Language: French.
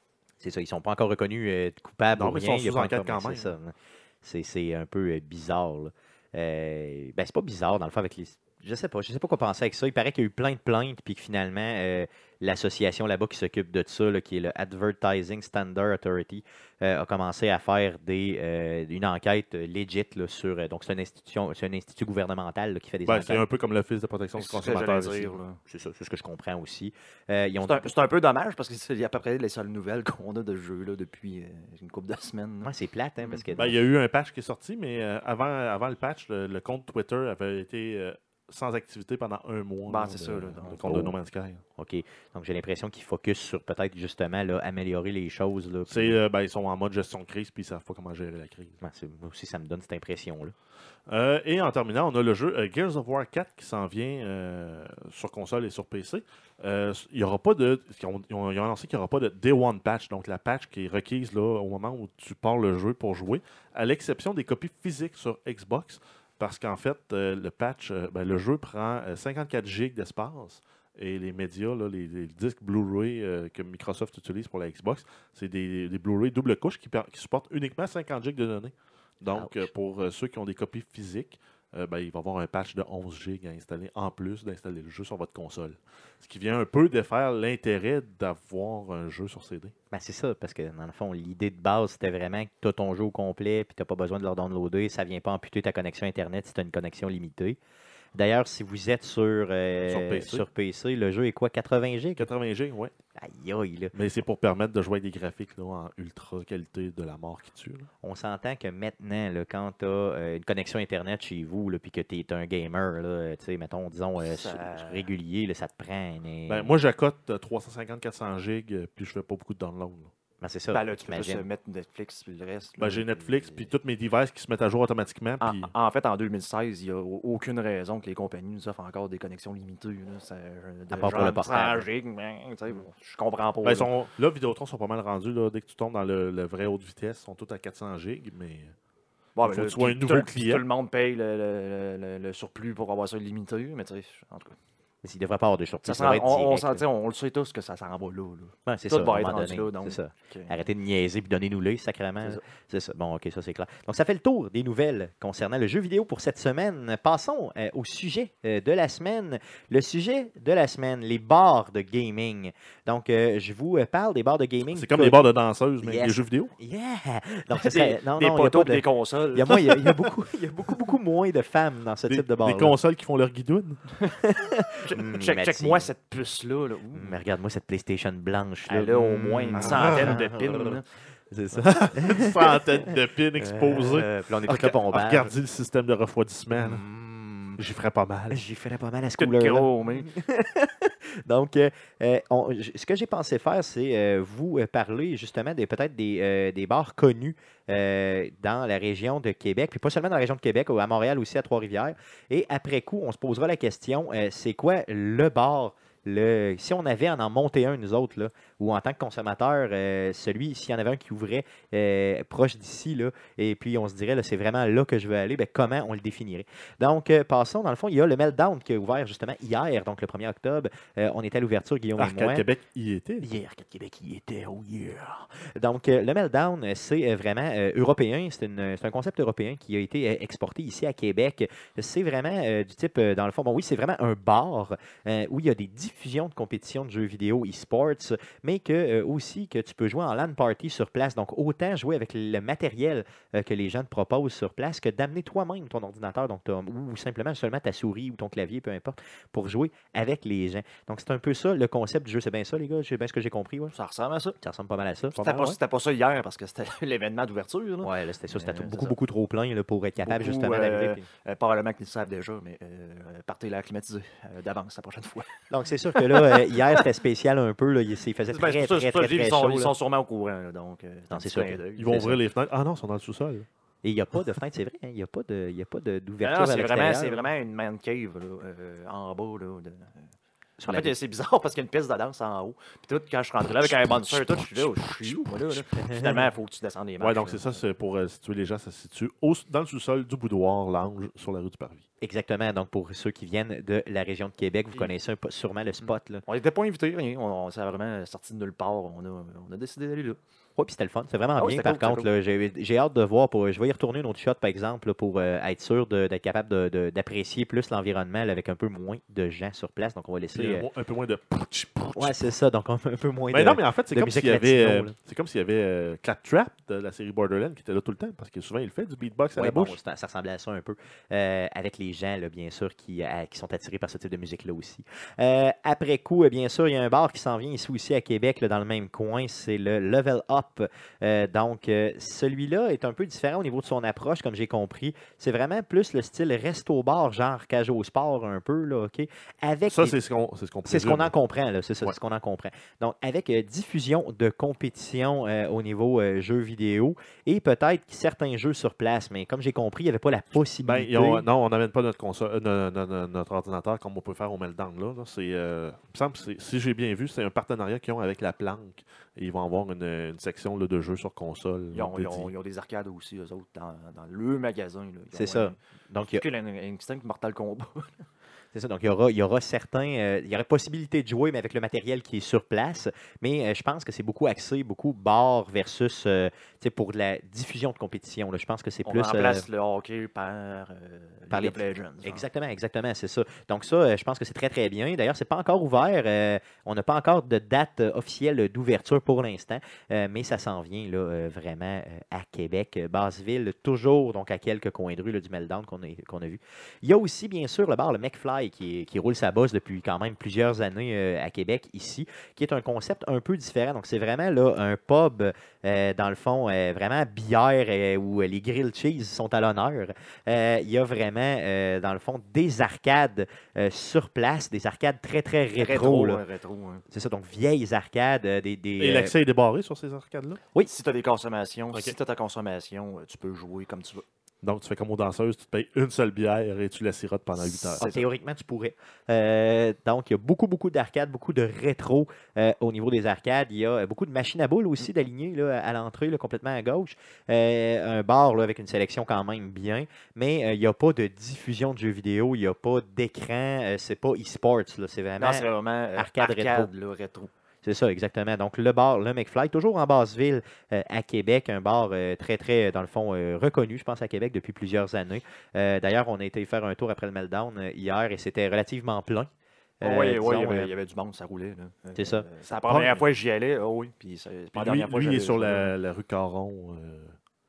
C'est ça, ils sont pas encore reconnus coupables Non, mais ils sont sous enquête quand hein. C'est un peu euh, bizarre. Euh, ben, c'est pas bizarre, dans le fond, avec les. Je sais pas, je sais pas quoi penser avec ça. Il paraît qu'il y a eu plein de plaintes, puis que finalement, euh, l'association là-bas qui s'occupe de ça, là, qui est le Advertising Standard Authority, euh, a commencé à faire des, euh, une enquête euh, legit là, sur. euh, donc, c'est une institution, c'est un institut gouvernemental là, qui fait des ben, enquêtes. c'est un peu comme l'Office de protection du consommateur. C'est ça, c'est ce que je comprends aussi. Euh, ils ont C'est un, c'est un peu dommage parce que c'est à peu près les seules nouvelles qu'on a de ce jeu là, depuis euh, une couple de semaines. Ouais, c'est plate, hein, parce que. Ben, il y a eu un patch qui est sorti, mais euh, avant, avant le patch, le, le compte Twitter avait été euh, sans activité pendant un mois. Là, c'est ça, là, le compte de. No Man's Sky. OK. Donc, j'ai l'impression qu'ils focus sur peut-être justement là, améliorer les choses. Là, puis- euh, ben, ils sont en mode gestion de crise puis ils savent pas comment gérer la crise. Moi aussi, ça me donne cette impression-là. Euh, et en terminant, on a le jeu euh, Gears of War 4 qui s'en vient euh, sur console et sur PC. Il y aura pas de. Ont- ils ont annoncé qu'il n'y aura pas de Day One patch, donc la patch qui est requise là, au moment où tu pars le jeu pour jouer, à l'exception des copies physiques sur Xbox, parce qu'en fait, euh, le patch, euh, ben, le jeu prend euh, 54 GB d'espace Et les médias, là, les, les disques Blu-ray euh, que Microsoft utilise pour la Xbox, c'est des, des Blu-ray double couche qui, supportent uniquement 50 GB de données. Donc, euh, pour euh, ceux qui ont des copies physiques, euh, ben, il va avoir un patch de 11 GB à installer en plus d'installer le jeu sur votre console. Ce qui vient un peu défaire l'intérêt d'avoir un jeu sur CD. Ben, c'est ça, parce que dans le fond, l'idée de base, c'était vraiment que tu as ton jeu au complet, puis tu n'as pas besoin de le downloader. Ça vient pas amputer ta connexion Internet si tu as une connexion limitée. D'ailleurs, si vous êtes sur, euh, Sur PC. sur PC, le jeu est quoi 80 GB 80 GB, oui. Aïe, aïe, là. Mais c'est pour permettre de jouer avec des graphiques là, en ultra qualité de la mort qui tue. là. On s'entend que maintenant, là, quand tu as une connexion Internet chez vous, puis que tu es un gamer, là, euh, tu sais, mettons, disons, euh, Ça- régulier, là, ça te prend. une- Ben, moi, j'accote 350-400 GB, euh, puis je fais pas beaucoup de download. Ben, c'est ça. Ben là, tu peux juste mettre Netflix puis le reste. Ben, j'ai Netflix, puis tous mes devices qui se mettent à jour automatiquement. En, Puis... en fait, en 2016, il n'y a au- aucune raison que les compagnies nous offrent encore des connexions limitées. Là. Ça, euh, de À part pour le portable. 100 gigs, tu sais, je comprends pas. Ben, là. sont... Là, Vidéotron sont pas mal rendus. Là, dès que tu tombes dans le, le vrai haute vitesse, ils sont tous à 400 GB, mais Bon, il faut que tu sois un tout- nouveau tout- client. Tout le monde paye le, le- le- le surplus pour avoir ça limité, mais tu sais, en tout cas. Il devrait pas avoir de surprise. Ça Ça, s'en- va être on, on, direct, là. on le sait tous que ça s'en va là. là. Ouais, tout ça, va être donné, là, donc. C'est ça. Arrêtez de niaiser puis donnez-nous les sacrément. C'est ça. C'est ça. Bon, ok, ça c'est clair. Donc, ça fait le tour des nouvelles concernant le jeu vidéo pour cette semaine. Passons euh, au sujet euh, de la semaine. Le sujet de la semaine, les bars de gaming. Donc, euh, je vous parle des bars de gaming. c'est comme les bars de danseuses, mais Yes. des jeux vidéo. Yeah! Donc, serait- Des, non, des non, il y a poteaux pas et de- des consoles. Il y a, moins- il y a- il y a beaucoup, il y a beaucoup, beaucoup moins de femmes dans ce Des, type de bar. des consoles qui font leur guidoune. Check- Hmm, check-. Check-moi cette puce-là. Là. Mais regarde-moi cette PlayStation blanche. Là. Elle a au moins Mm. une centaine de pins. C'est ça. Centaines de pins exposés. Euh, puis là, on est tous Rega- là pour on bave. Regardez le système de refroidissement. là. J'y ferais pas mal. J'y ferais pas mal à ce gros, mais. Donc, euh, euh, on- ce que j'ai pensé faire, c'est euh, vous parler justement des peut-être des, euh, des bars connus dans la région de Québec, puis pas seulement dans la région de Québec, à Montréal aussi, à Trois-Rivières. Et après coup, on se posera la question, c'est quoi le bar le, si on avait à en monter un, nous autres, là, ou en tant que consommateur, euh, celui, s'il y en avait un qui ouvrait euh, proche d'ici, là, et puis on se dirait, là, c'est vraiment là que je veux aller, ben, comment on le définirait? Donc, euh, passons, dans le fond, il y a le Meltdown qui a ouvert justement hier, donc le 1er octobre. On était à l'ouverture, Guillaume et moi. Arcade Québec y était. Hier, Arcade Québec y était, oh yeah! Donc, le Meltdown, c'est vraiment européen. C'est une- c'est un concept européen qui a été exporté ici à Québec. C'est vraiment du type, dans le fond, bon oui, c'est vraiment un bar où il y a des diffusions de compétitions de jeux vidéo e-sports, mais que euh, aussi que tu peux jouer en LAN party sur place. Donc, autant jouer avec le matériel euh, que les gens te proposent sur place que d'amener toi-même ton ordinateur, donc ou simplement seulement ta souris ou ton clavier, peu importe, pour jouer avec les gens. Donc, c'est un peu ça le concept du jeu. C'est bien ça, les gars? C'est bien ce que j'ai compris, ouais? Ça ressemble à ça. Ça ressemble pas mal à ça. C'était pas, pas ça hier parce que c'était l'événement d'ouverture. là. Ouais, là, c'était ça. C'était Euh, beaucoup, ça. beaucoup trop plein là, pour être capable Beaucoup, justement d'arriver. puis- probablement qu'ils le savent déjà, mais euh, partez la climatisée euh, d'avance la prochaine fois. Donc, c'est sûr que là, hier, c'était spécial un peu. Là, il, faisait très, très, très, ils, sont, sûrement au courant. donc, euh, c'est sûr. Ils vont ouvrir les fenêtres. Ah non, ils sont dans le sous-sol. Et il n'y a pas de fenêtre, c'est vrai. hein, Il n'y a pas d'ouverture non, c'est vraiment, l'extérieur. c'est vraiment une man cave là, euh, en bas. Là, de- sur En fait, c'est bizarre parce qu'il y a une piste de danse en haut. Puis tout, quand je suis rentré là avec un bouncer et tout, je suis là, je suis où, moi, là? là? Finalement, il faut que tu descendes les marches. Ouais, donc c'est ça, c'est pour euh, situer les gens, ça se situe au- dans le sous-sol du boudoir lounge sur la rue du Parvis. Exactement. Donc, pour ceux qui viennent de la région de Québec, vous connaissez sûrement le spot. Là. On n'était pas invités, rien. On, on s'est vraiment sorti de nulle part. On a, on a décidé d'aller là. Oui, puis c'était le fun. C'est vraiment Ah oui, bien. Par cool, contre, j'ai hâte de voir. Pour, je vais y retourner une autre shot, par exemple, là, pour euh, être sûr d'être capable d'apprécier plus l'environnement avec un peu moins de gens sur place. Donc, on va laisser. Euh, euh, un peu moins de. Ouais, c'est ça. Donc, un peu moins Mais de. non, mais en fait, c'est de comme s'il y avait, euh, comme s'il y avait euh, Claptrap de la série Borderlands qui était là tout le temps parce que souvent il fait du beatbox à Ouais, la bon, bouche. ça, ressemblait à ça un peu. Euh, avec les gens, là, bien sûr, qui, euh, qui sont attirés par ce type de musique-là aussi. Euh, après coup, euh, bien sûr, il y a un bar qui s'en vient ici aussi à Québec, là, dans le même coin. C'est le Level Up. Euh, donc, euh, celui-là est un peu différent au niveau de son approche, comme j'ai compris. C'est vraiment plus le style resto-bar, genre cage au sport, un peu, là, OK? Avec Ça, c'est ce qu'on ce c'est ce qu'on en comprend, là. C'est ça, c'est Ouais. ce qu'on en comprend. Donc, avec euh, diffusion de compétition au niveau jeux vidéo et peut-être certains jeux sur place, mais comme j'ai compris, il n'y avait pas la Ben, possibilité. ont- non, on n'amène pas notre, console, no- no- no- notre ordinateur comme on peut faire au Meltdown. Là, là. C'est- si j'ai bien vu, c'est un partenariat qu'ils ont avec la planque. Et ils vont avoir une, une section là, de jeux sur console. Ils ont, ils ont- dédiée. ils ont des arcades aussi, eux autres, dans, dans le magasin. C'est ça. Donc, il y a- in- instinct Mortal Kombat. C'est ça, donc il y aura, il y aura certains, euh, il y aurait possibilité de jouer, mais avec le matériel qui est sur place. Mais euh, je pense que c'est beaucoup axé, beaucoup bar versus, euh, pour de la diffusion de compétition. là. Je pense que c'est On plus. euh, remplace le hockey par, par League les- of Legends. Exactement, exactement, c'est ça. Donc ça, je pense que c'est très, très bien. D'ailleurs, c'est pas encore ouvert. on n'a pas encore de date officielle d'ouverture pour l'instant, mais ça s'en vient là, vraiment à Québec. Basseville, toujours donc à quelques coins de rue là, du Meltdown qu'on a vu. Il y a aussi, bien sûr, le bar, le McFly, qui, est- qui roule sa bosse depuis quand même plusieurs années euh, à Québec, ici, qui est un concept un peu différent. Donc, c'est vraiment là, un pub, euh, dans le fond, euh, vraiment bière, euh, où les grilled cheese sont à l'honneur. Euh, il y a vraiment, euh, dans le fond, des arcades euh, sur place, des arcades très, très rétro. Rétro, là. ouais, rétro. hein. C'est ça, donc vieilles arcades, euh, des... des, Et euh, l'accès est débarré sur ces arcades-là? Oui. Si tu as des consommations, si tu as ta consommation, tu peux jouer comme tu veux. Donc, tu fais comme aux danseuses, tu te payes une seule bière et tu la sirotes pendant 8 heures. Ah, théoriquement, tu pourrais. Euh, donc, il y a beaucoup, beaucoup d'arcades, beaucoup de rétro euh, au niveau des arcades. Il y a euh, beaucoup de machines à boules aussi d'aligner là, à l'entrée, là, complètement à gauche. Euh, un bar là, avec une sélection quand même bien. Mais euh, il n'y a pas de diffusion de jeux vidéo, il n'y a pas d'écran. euh, c'est pas e-sports. là, C'est vraiment. Non, c'est vraiment euh, arcade arcade, là, rétro. C'est ça, exactement. Donc, le bar, le McFly, toujours en Basseville, euh, à Québec, un bar euh, très, très, dans le fond, euh, reconnu, je pense, à Québec depuis plusieurs années. Euh, D'ailleurs, on a été faire un tour après le Meltdown euh, hier et c'était relativement plein. oui, Euh, oui, il, disons, y avait, euh, il y avait du monde, ça roulait. Euh, C'est ça. euh, C'est la première Ouais. fois que j'y allais. ah oui, puis pas la lui, dernière fois lui, il est sur la, la rue Caron, euh,